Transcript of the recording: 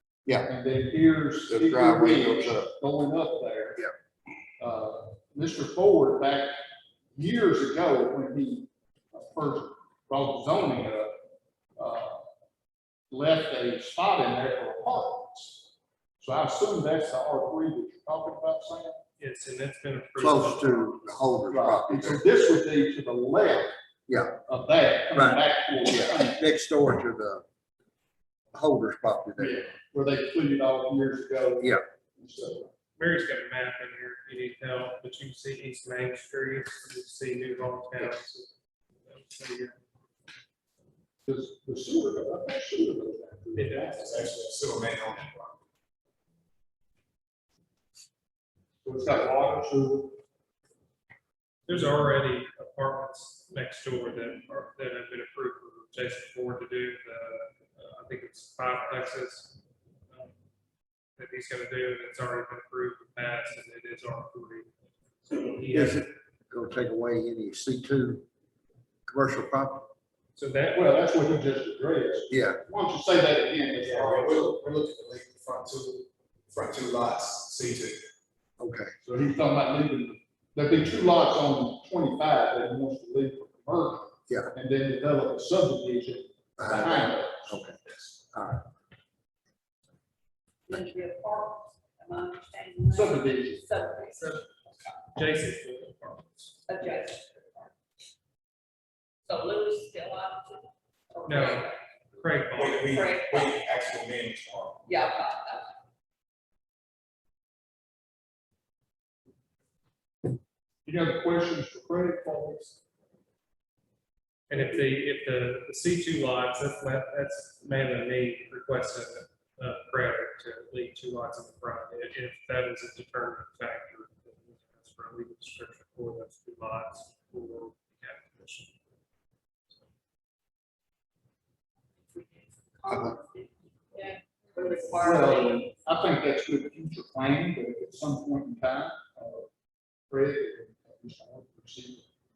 Yeah. And then here's. The Hickory driveway Ridge goes up. Going up there. Yeah. Uh, Mr. Ford, back years ago, when he first brought zoning up, uh, left a spot in there for apartments. So I assume that's the R three that you're talking about, Sam? Yes, and that's been approved. close to the Holder's Right, property, and so this would be to the left. Yeah. Of that, coming Right. back towards, Yeah, next door to the Holder's property there. yeah, where they cleaned it off years ago. Yeah. And So, Mary's got a map in here, if you need help, but you can see East Main Street, you can see New Hometown. does the sewer, go- I think sewer goes back to the- It does. sewer main on it. So it's got water, sewer, There's already apartments next door that are, that have been approved for Jason Ford to do, the, uh, I think it's five plexes. um, That he's gonna do, and it's already been approved and passed, and it is R three. So he Is has, it gonna take away any C two commercial property? so that, well, that's what he just addressed. Yeah, Why don't you say that again? Mr. Yeah, we're, Harris? we're looking at like the front two, front two lots, C two. okay, So he's talking about leaving, there'd be two lots on twenty-five that he wants to leave for commercial. Yeah. And then develop a subdivision uh, behind it. okay. going to be a park, am I understanding? that? Subdivision. Subdivision, Jason Ford apartments. adjacent. So Louis still up? to- or- No. Craig Ball. We, we, Right. we actually manage our. Yeah, uh, uh, You got any questions for Craig, Paul? And if the, if the, the C two lots, that's, that- that's mainly me requesting a credit to leave two lots in the front. If- If that is a determinant factor, then that's for a legal description for those two lots for the application. yeah, we require the- I think that's good future planning, but at some point in time, uh, Fred, and Mr. Hunt proceed.